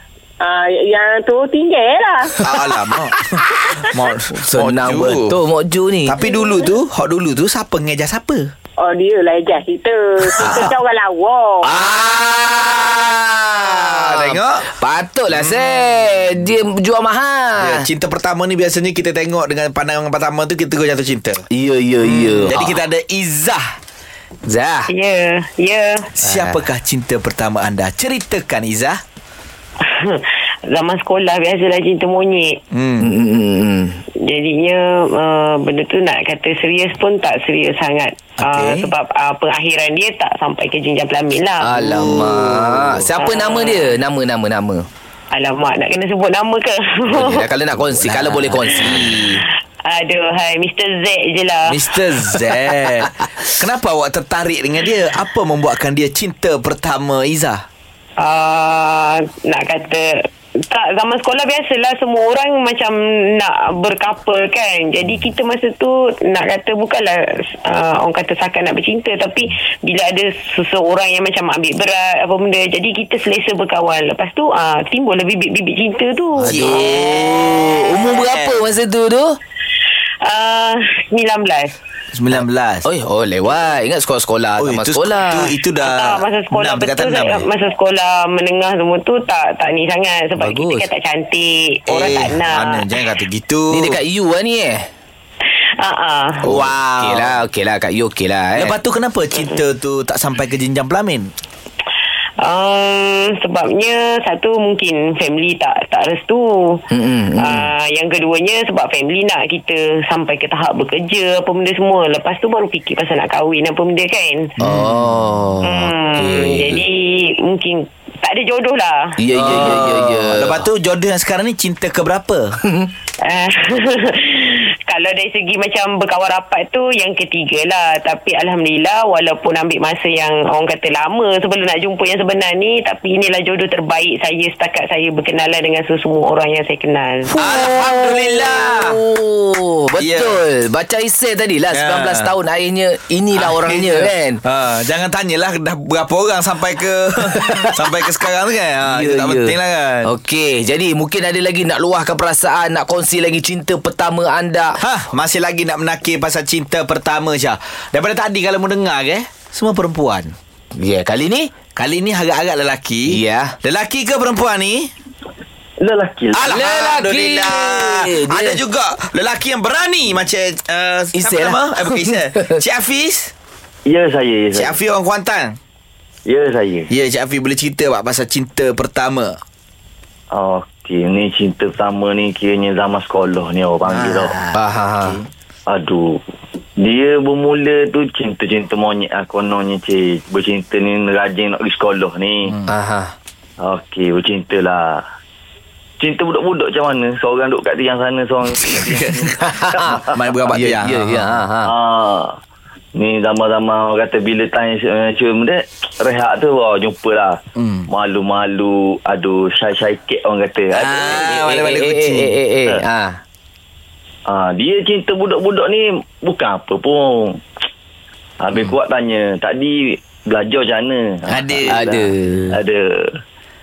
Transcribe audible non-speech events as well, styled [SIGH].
Uh, yang tu tinggal [LAUGHS] lah. [LAUGHS] Alamak. Mok, Senang Mok Ju. betul Mok Ju ni. Tapi dulu tu, hot dulu tu siapa ngejar siapa? Oh, dia lah ejas kita. Kita kan orang lawa. Ah, tengok. Hmm. Patutlah, Seh. Dia jual Ya, mahal. cinta pertama ni biasanya kita tengok dengan pandangan pertama tu kita terus jatuh cinta. Ya, ya, ya. Hmm. Jadi kita ada Izzah. Zah. Ya, yeah, ya. Yeah. Siapakah Eh. cinta pertama anda? Ceritakan Izzah. [LAUGHS] zaman sekolah biasalah cinta monyet. Hmm. Hmm, hmm, hmm. Jadinya uh, benda tu nak kata serius pun tak serius sangat. Okay. Uh, Okey. sebab uh, pengakhiran dia tak sampai ke jenjang pelamin lah. Alamak. Siapa Ah. nama dia? Nama nama nama. Alamak, nak kena sebut nama ke? Oh, lah. yelah, kalau nak kongsi, kalau boleh [LAUGHS] kongsi. [LAUGHS] Aduh, hai. Mr. Z je lah. Mr. Z Kenapa awak tertarik dengan dia Apa membuatkan dia cinta pertama Izzah Ah, nak kata tak zaman sekolah biasalah semua orang macam nak berkapal kan jadi kita masa tu nak kata bukanlah uh, orang kata sakan nak bercinta tapi bila ada seseorang yang macam ambil berat apa benda jadi kita selesa berkawan lepas tu uh, timbullah bibit-bibit cinta tu Eh, Oh, umur berapa masa tu tu? uh, 19 19 Oh, oh lewat. Ingat sekolah-sekolah, oh, taman itu, sekolah. itu, itu dah tak, Ah, masa sekolah Ah, enam, betul dekatan enam, saya, eh? masa sekolah menengah semua tu tak tak ni sangat sebab Bagus. kita kan tak cantik orang eh, tak nak Ana jangan kata gitu Ni dekat you lah ni eh. uh-uh. Wow Okey lah, okey lah. Kat you okey lah eh. Lepas tu kenapa cinta tu tak sampai ke jenjang pelamin? Um, sebabnya satu mungkin family tak tak restu. Hmm. Mm-mm, mm-mm. Uh, yang keduanya sebab family nak kita sampai ke tahap bekerja apa benda semua. Lepas tu baru fikir pasal nak kahwin apa benda kan. Oh, Hmm, okey. jadi mungkin tak ada jodoh lah. Ya, ya, ya, ya, ya. Ah, Lepas tu jodoh yang sekarang ni cinta ke berapa? Uh, [LAUGHS] kalau dari segi macam berkawan rapat tu yang ketiga lah tapi Alhamdulillah walaupun ambil masa yang orang kata lama sebelum nak jumpa yang sebenar ni tapi inilah jodoh terbaik saya setakat saya berkenalan dengan semua orang yang saya kenal Alhamdulillah. Oh, Ya. betul. Baca Isel tadi lah Ya. 19 tahun akhirnya inilah orangnya kan. ha, Jangan tanyalah Dah berapa orang Sampai ke Sampai ke sekarang tu kan ha, Ya, Itu tak penting lah kan Okey, jadi mungkin ada lagi nak luahkan perasaan, nak kongsi lagi cinta pertama anda. Ha, masih lagi nak menakir pasal cinta pertama Syah. Daripada tadi kalau mendengar ke, semua perempuan. Ya, yeah, kali ni Kali ni agak-agak lelaki. Ya. Lelaki ke perempuan ni? Lelaki lah. Lelaki. Dia- Ada juga lelaki yang berani macam uh, siapa Isel nama? lah. Eh, bukan Isel. Cik Hafiz. Ya saya. Ya Cik saya. Hafiz orang Kuantan. Ya, saya. Ya, Cik Hafiz boleh cerita pak pasal cinta pertama. Okey, ni cinta pertama ni kiranya zaman sekolah ni orang panggil tau. Ha ha ha. Aduh. Dia bermula tu cinta-cinta monyet lah kononnya cik. Bercinta ni rajin nak pergi sekolah ni. Hmm. Ha ha. Okey, bercinta lah. Cinta budak-budak macam mana? Seorang duduk kat tiang sana, seorang... [LAUGHS] Ha, Main berabad tu Ya, yang. ya, ya. Ha ha. ah. Ni zaman-zaman orang kata bila time uh, cium dia, rehat tu, wah, jumpa lah. Malu-malu, aduh, syai-syai kek orang kata. Aduh. Hmm. Ah, balik-balik Eh, eh, kucing. Eh, eh, eh, eh. Ha. Ha, dia cinta budak-budak ni bukan apa pun. Habis kuat tanya, tadi belajar macam mana? Hmm. Ah, Ada. Ada. Ada.